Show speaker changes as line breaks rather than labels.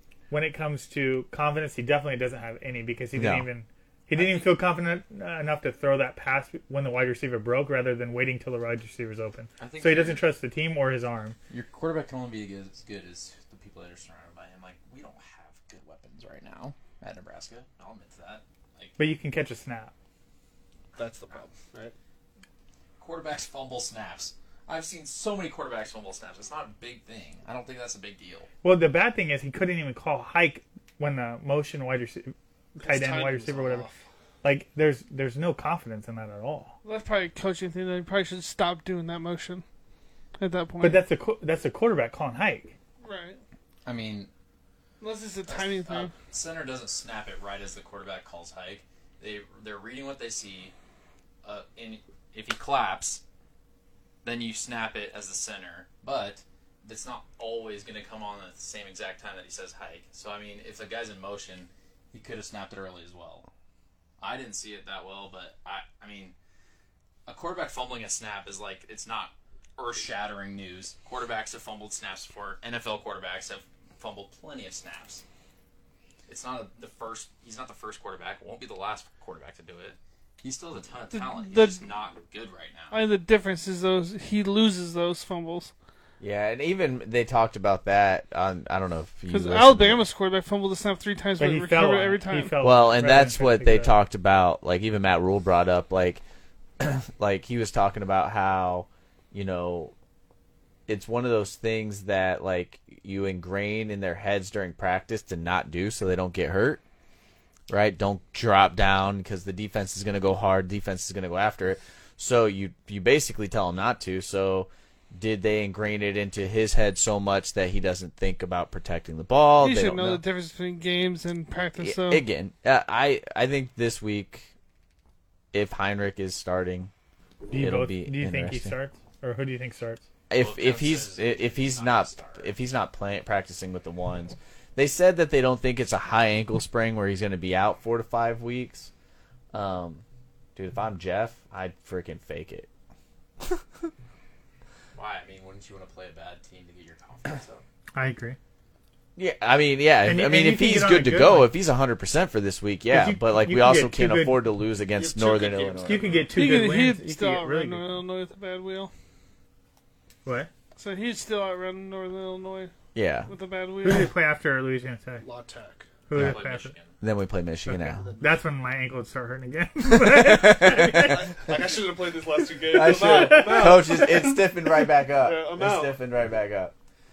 when it comes to confidence, he definitely doesn't have any because he didn't
No.
even he didn't even feel confident enough to throw that pass when the wide receiver broke, rather than waiting till the wide receiver's open.
I think
So he doesn't trust the team or his arm.
Your quarterback can only be as good as the people that are surrounded by him. Like, we don't have good weapons right now at Nebraska. I'll admit to that. Like,
But you can catch a snap.
That's the problem, right?
quarterbacks fumble snaps. I've seen so many quarterbacks fumble snaps. It's not a big thing. I don't think that's a big deal.
Well, the bad thing is he couldn't even call hike when the motion wide receiver, tight end, wide
timing
receiver,
was
whatever.
off.
Like there's there's no confidence in that at all.
That's probably a coaching thing. They probably should stop doing that motion at that point.
But that's a qu- that's a quarterback calling hike.
right.
I mean,
Unless it's a timing
uh,
thing.
center doesn't snap it right as the quarterback calls hike. They they're reading what they see, uh, and if he claps, then you snap it as the center. But it's not always going to come on at the same exact time that he says hike. So I mean, if the guy's in motion, he could have snapped it early as well. I didn't see it that well, but I I mean, a quarterback fumbling a snap is like it's not earth-shattering news. Quarterbacks have fumbled snaps before. NFL quarterbacks have fumbled plenty of snaps it's not a, the first. He's not the first quarterback. Won't be the last quarterback to do it. He still has a ton of talent. He's
the-
just not good right now.
I mean, the difference is those he loses those fumbles
Yeah, and even they talked about that. On, I don't know if you
because
listened.
Alabama's quarterback fumbled the snap three times, but
And
he
he fell.
recovered
on it.
every
He
time.
fell
Well,
on it
and
rather than
that's
trying
what
to
they
figure it out.
talked about. Like even Matt Rule brought up, like, like he was talking about how, you know, it's one of those things that like you ingrain in their heads during practice to not do so they don't get hurt. Right? Don't drop down because the defense is going to go hard. Defense is going to go after it. So you you basically tell him not to. So did they ingrain it into his head so much that he doesn't think about protecting the ball?
you
They
should
don't
know, the difference between games and practice.
yeah,
So
again, uh, I I think this week, if Heinrich is starting,
Do you,
It'll
both,
be
do you think he
interesting.
starts, or who do you think starts?
if
Well, Kev
if he's
says
if he's
not
not
gonna start.
if he's not playing practicing with the ones, they said that they don't think it's a high ankle sprain where he's going to be out four to five weeks. Um, dude, if I'm Jeff, I'd freaking fake it.
Why? I mean, wouldn't you want to play a bad team to get your confidence up?
I agree.
Yeah, I mean, yeah,
And you-
I mean,
and you
if
can
he's
get on
good
a
to
good
go,
one.
if he's hundred percent for this week, yeah,
you-
but like
you
we
can
also
get two
can't
good-
afford to lose
have
against
two good
Northern
games.
Illinois.
You could get two
he
good
could,
wins.
he'd
You could
still
get really
outrun
good.
Illinois with a bad wheel.
What?
So he'd still outrun Northern Illinois
yeah,
with a bad
Who do they
wheel.
play after Louisiana Tech?
Law Tech.
Who do they
Play
play after?
Michigan.
then we play Michigan now.
That's when my ankle would start hurting again.
Like I should have played this last two games.
I
I'm
should.
out, I'm out.
Coach, it's, it's stiffened right back up.
Yeah, I'm
it's
out.
stiffened right back up.